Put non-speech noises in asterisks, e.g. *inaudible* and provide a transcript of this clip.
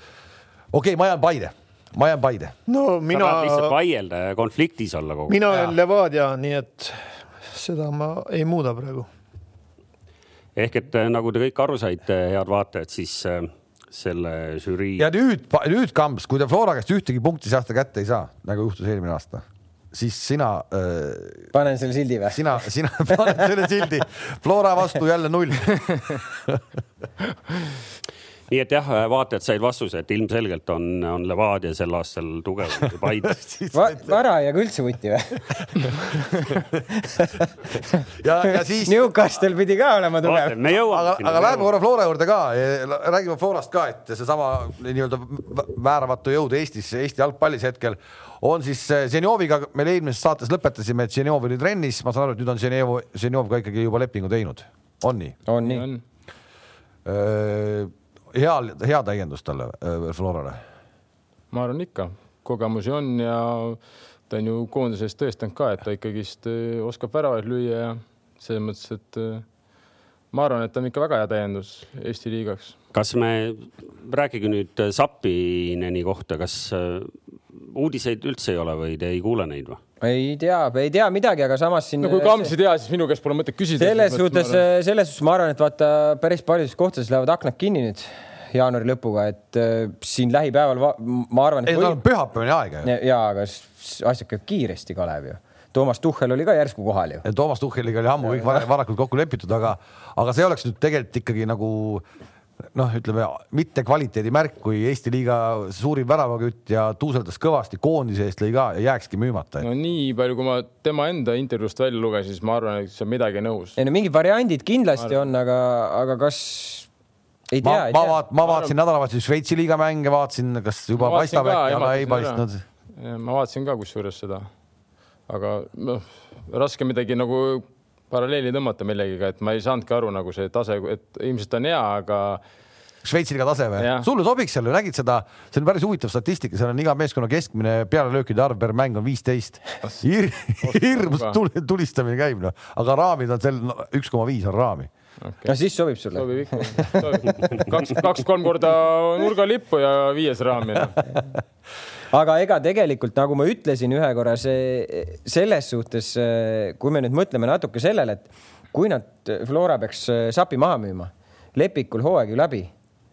okei okay,, ma jään Paide, ma jään Paide. no sa mina tahad, lihtsalt vaielda ja konfliktis olla kogu aeg. mina olen Levadia, nii et seda ma ei muuda praegu. ehk et äh, nagu te kõik aru saite, head vaatajad, siis äh, selle žürii ja nüüd, nüüd Kamps, kui te Flora käest ühtegi punkti see aasta kätte ei saa, nagu juhtus eelmine aasta, siis sina äh, panen selle sildi või? sina, sina *laughs* paned selle sildi Flora vastu jälle null. *laughs* nii et jah, vaatajad said vastuse, et ilmselgelt on, on Levadia sel aastal tugevam kui Paide. *laughs* Va vara ei jaga üldse vutti või? *laughs* ja, ja siis, Newcastle pidi ka olema tugev. aga, aga läheme korra Flora juurde ka, räägime Florast ka, et seesama nii-öelda vä- vääramatu jõud Eestis, Eesti jalgpallis hetkel on siis äh, Zenjoviga, me eelmises saates lõpetasime, et Zenjov oli trennis, ma saan aru, et nüüd on Zenjov, Zenjov ka ikkagi juba lepingu teinud, on nii? on nii? on. hea, hea täiendus talle, Florale. ma arvan ikka, kogemusi on ja ta on ju koondises tõestanud ka, et ta ikkagist eh, oskab väravaid lüüa ja selles mõttes, et eh, ma arvan, et ta on ikka väga hea täiendus Eesti liigaks. kas me, rääkige nüüd Sapineni kohta, kas äh, uudiseid üldse ei ole või te ei kuule neid või? Ei tea, ei tea midagi, aga samas siin. no kui Kams ei tea, siis minu käest pole mõtet küsida. selles suhtes, selles suhtes ma arvan, et vaata päris paljudes kohtades lähevad aknad kinni nüüd jaanuari lõpuga, et äh, siin lähipäeval va- ma arvan, ei, et tal on pühapäevani aega ju. ja aga asjad käivad kiiresti, Kalev ju. Toomas Tuhhel oli ka järsku kohal ju. Toomas Tuhheliga oli ammu kõik vara- varakult kokku lepitud, aga, aga see oleks nüüd tegelikult ikkagi nagu noh, ütleme mitte kvaliteedimärk, kui Eesti liiga suurim väravakütt ja tuuseldas kõvasti koondise eest lõi ka ja jääkski müümata. no nii palju, kui ma tema enda intervjuust välja lugesin, siis ma arvan, et see on midagi nõus. ei no mingid variandid kindlasti on, aga, aga kas ei tea, ma, ma vaat-, ma vaatasin nädalavahetusel Šveitsi liiga mänge, vaatasin, kas juba paistab äkki, aga ei paistnud. ma vaatasin ka kusjuures seda, aga noh, raske midagi nagu paralleeli tõmmata millegiga, et ma ei saanudki aru nagu see tase, et ilmselt on hea, aga Šveitsi liiga tase või? sulle sobiks seal, nägid seda, see on päris huvitav statistika, seal on iga meeskonna keskmine pealelöökide arv per mäng on viisteist Hir. hirmus tulistamine käib noh, aga raamid on seal üks koma viis on raami okay.. no siis sobib sulle. sobib ikka, kaks, kaks-kolm korda nurgalippu ja viies raami no. *laughs* aga ega tegelikult nagu ma ütlesin ühe korra, see selles suhtes, kui me nüüd mõtleme natuke sellele, et kui nad Flora peaks sapi maha müüma, lepikul hooaeg ju läbi